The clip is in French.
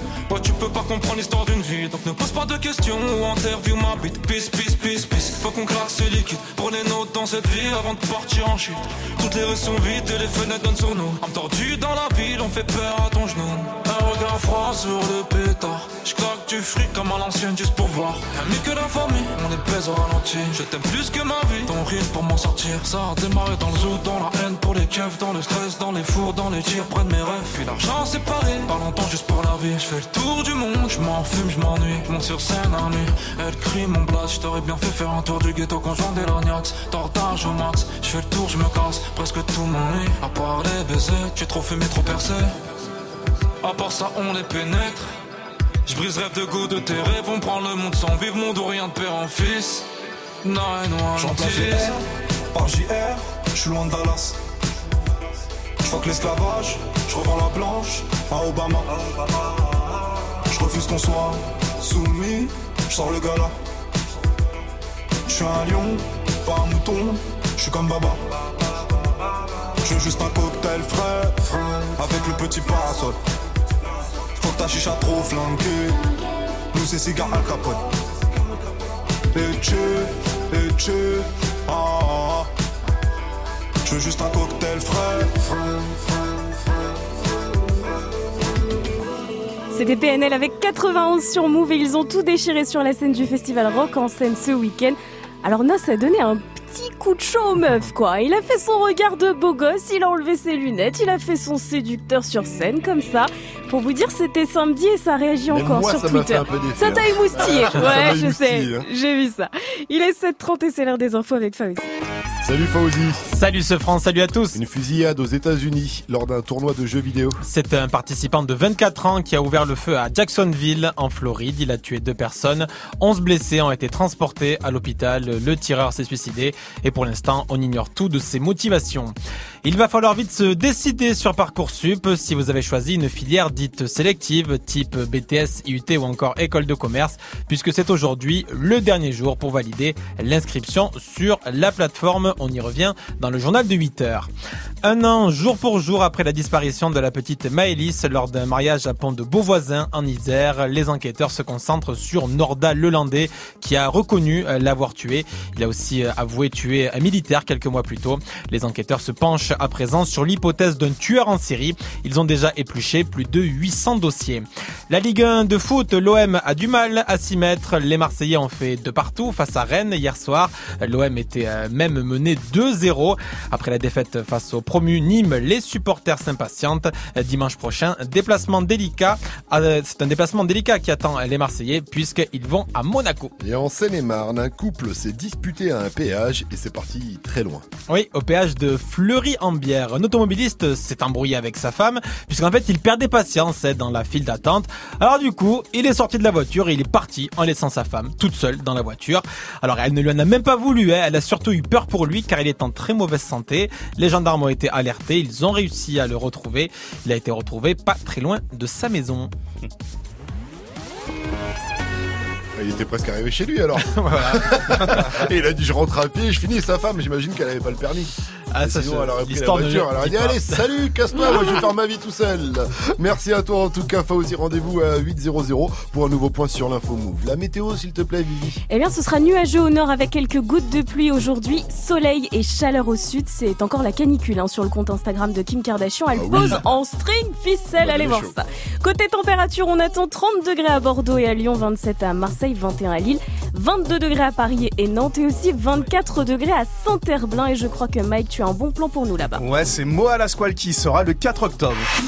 Ouais, tu peux pas comprendre l'histoire d'une vie, donc ne pose pas de questions ou interview ma bite. Peace, peace, peace, peace. Faut qu'on craque ce liquide les nôtres dans cette vie avant de partir en chute. Toutes les rues sont vides et les fenêtres donnent sur nous. Âme dans la ville, on fait peur à ton genou. Un regard froid sur le pétard. J'claque du fric comme à l'ancienne juste pour voir. Mieux que la famille, on est baise au ralenti. Je t'aime plus que ma vie, ton rire pour m'en sortir. Ça a démarré dans le zoo, dans la haine pour les keufs, dans le dans les fours, dans les tirs, près de mes rêves. Puis l'argent séparé, pas longtemps juste pour la vie. Je fais le tour du monde, je m'en fume, je m'ennuie. Je monte sur scène à nuit, elle crie mon blast. Je t'aurais bien fait faire un tour du ghetto quand je vendais l'agnax. Tortage au max, je fais le tour, je me casse. Presque tout m'ennuie, à part les baisers. Tu es trop fumé, trop percé. À part ça, on les pénètre. Je brise rêve de goût de tes rêves. On prend le monde sans vivre, mon dos, rien de père en fils. Non, non, J'en place VR par JR, je suis loin de Dallas. Je fuck l'esclavage, je revends la blanche à Obama. Je refuse qu'on soit soumis, je sors le gala. Je suis un lion, pas un mouton, je suis comme Baba. Je veux juste un cocktail frais, avec le petit parasol. Faut que ta chicha trop flanquée, nous c'est cigare Al Capone. Et tu, et tu. Je veux juste un cocktail frais, C'était PNL avec 91 sur Move et ils ont tout déchiré sur la scène du festival Rock en scène ce week-end. Alors Nos a donné un petit coup de chaud aux meufs quoi. Il a fait son regard de beau gosse, il a enlevé ses lunettes, il a fait son séducteur sur scène comme ça. Pour vous dire, c'était samedi et ça réagit encore moi, sur ça Twitter. ça t'a émoustillé. Ouais, je sais. hein. J'ai vu ça. Il est 7h30 et c'est l'heure des infos avec Fauzi. Salut Fauzi. Salut ce France, salut à tous. Une fusillade aux États-Unis lors d'un tournoi de jeux vidéo. C'est un participant de 24 ans qui a ouvert le feu à Jacksonville, en Floride. Il a tué deux personnes. 11 blessés ont été transportés à l'hôpital. Le tireur s'est suicidé. Et pour l'instant, on ignore tout de ses motivations. Il va falloir vite se décider sur Parcoursup si vous avez choisi une filière dite sélective, type BTS, IUT ou encore école de commerce, puisque c'est aujourd'hui le dernier jour pour valider l'inscription sur la plateforme. On y revient dans le journal de 8 heures. Un an, jour pour jour après la disparition de la petite Maëlys lors d'un mariage à Pont de Beauvoisin en Isère, les enquêteurs se concentrent sur Norda Lelandais qui a reconnu l'avoir tué. Il a aussi avoué tuer un militaire quelques mois plus tôt. Les enquêteurs se penchent à présent sur l'hypothèse d'un tueur en série. Ils ont déjà épluché plus de 800 dossiers. La Ligue 1 de foot, l'OM a du mal à s'y mettre. Les Marseillais ont fait de partout face à Rennes hier soir. L'OM était euh, même mené 2-0. Après la défaite face au promu Nîmes, les supporters s'impatientent. Dimanche prochain, déplacement délicat. Euh, C'est un déplacement délicat qui attend les Marseillais puisqu'ils vont à Monaco. Et en Seine-et-Marne, un couple s'est disputé à un péage et c'est parti très loin. Oui, au péage de Fleury-en-Bière. Un automobiliste s'est embrouillé avec sa femme, puisqu'en fait, il perdait patience dans la file d'attente. Alors du coup, il est sorti de la voiture et il est parti en laissant sa femme toute seule dans la voiture. Alors elle ne lui en a même pas voulu, hein. elle a surtout eu peur pour lui car il est en très mauvaise santé. Les gendarmes ont été alertés, ils ont réussi à le retrouver. Il a été retrouvé pas très loin de sa maison. Il était presque arrivé chez lui alors. et il a dit je rentre à pied, je finis sa femme, j'imagine qu'elle avait pas le permis. Ah, Et ça, sinon elle aurait pris la l'histoire ne voiture, le elle aurait dit allez salut, casse-toi, moi je vais faire ma vie tout seul. Merci à toi en tout cas Fauzi, rendez-vous à 8.00 pour un nouveau point sur l'info move. La météo s'il te plaît Vivi. Eh bien, ce sera nuageux au nord avec quelques gouttes de pluie aujourd'hui, soleil et chaleur au sud. C'est encore la canicule hein, sur le compte Instagram de Kim Kardashian. Elle Ah oui. pose en string ficelle, Bah, allez voir chaud. ça. Côté température, on attend 30 degrés à Bordeaux et à Lyon, 27 à Marseille, 21 à Lille, 22 degrés à Paris et Nantes et aussi 24 degrés à Saint-Herblain. Et je crois que Mike, tu as un bon plan pour nous là-bas. Ouais, c'est Moa la Squale qui sera le 4 octobre.